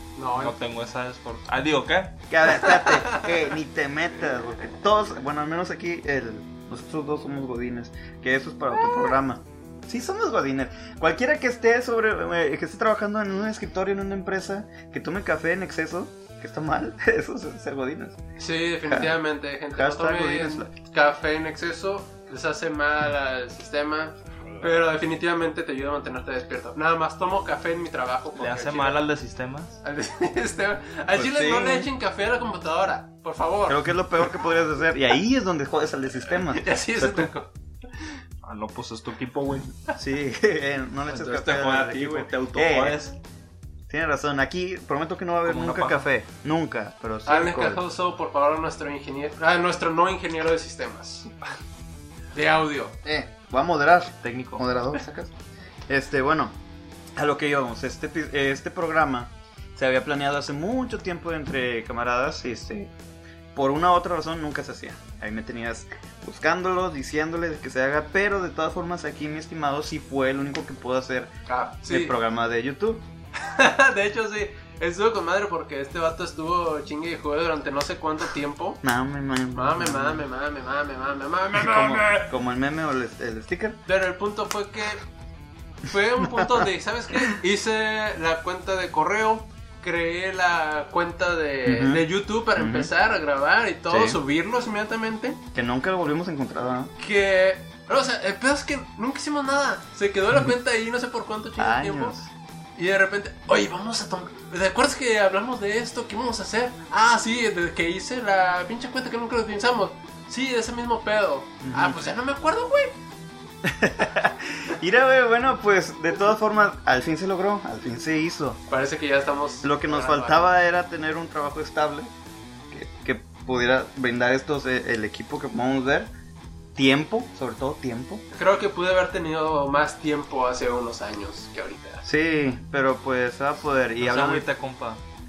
No, no tengo esa desfortuna. Ah, digo, ¿qué? Que a ver, espérate, que ni te metas, porque todos, bueno, al menos aquí, el, nosotros dos somos godines, que eso es para otro programa. Sí, somos godines. Cualquiera que esté sobre, eh, que esté trabajando en un escritorio, en una empresa, que tome café en exceso, que está mal, eso es ser godines. Sí, definitivamente, gente. No Hashtag tomen Godínez Life. café en exceso, les hace mal al sistema. Pero definitivamente te ayuda a mantenerte despierto. Nada más tomo café en mi trabajo. ¿Le porque hace al chile- mal al de sistemas? Al sistema. Al Pues chile sí. no le echen café a la computadora, por favor. Creo que es lo peor que podrías hacer, y ahí es donde jodes al de sistema. Así es O sea, el tú- truco. Ah, no, pues es tu equipo, güey. Sí, eh, no le eches Entonces café te jode al a ti, equipo. güey, te Eh, autojodes. Tienes razón, aquí prometo que no va a haber Como una nunca paja. café, nunca, pero sí. Hazle alcohol. cajoso, por favor, a nuestro ingeniero. A nuestro no ingeniero de sistemas. De audio. Eh, voy a moderar. Técnico. moderador, sacas. Este, bueno, a lo que íbamos, este, pi- eh, este programa se había planeado hace mucho tiempo entre camaradas y este, por una u otra razón nunca se hacía. Ahí me tenías buscándolo, diciéndole que se haga, pero de todas formas aquí mi estimado sí fue el único que pudo hacer Ah, el sí. programa de YouTube. de hecho, sí. Estuvo con madre porque este vato estuvo chingue y juego durante no sé cuánto tiempo. Mame, mame, Mame, mame, mame, mame, mame, mame, Como, mame. como el meme o el, el sticker. Pero el punto fue que fue un punto de, ¿sabes qué? Hice la cuenta de correo, creé la cuenta de, Ujú. de YouTube para Ujú. empezar a grabar y todo, Sí. subirlos inmediatamente. Que nunca lo volvimos a encontrar, ¿no? Que, o sea, el pedo es que nunca hicimos nada. Se quedó la cuenta ahí no sé por cuánto chingo de tiempo. Años. Y de repente, oye, vamos a tomar. ¿Te acuerdas que hablamos de esto? ¿Qué vamos a hacer? Ah, sí, desde que hice la pinche cuenta que nunca lo utilizamos. Sí, de ese mismo pedo. Ah, Ujú. pues ya no me acuerdo, güey. Mira, güey, bueno, pues de todas formas, al fin se logró, al fin se hizo. Parece que ya estamos. Lo que nos Ah, faltaba era tener un trabajo estable que, que pudiera brindar estos, eh, el equipo que podamos ver, tiempo, sobre todo tiempo. vale. Creo que pude haber tenido más tiempo hace unos años que ahorita. Sí, pero pues se va a poder. Y No se hablando- agüita, compa.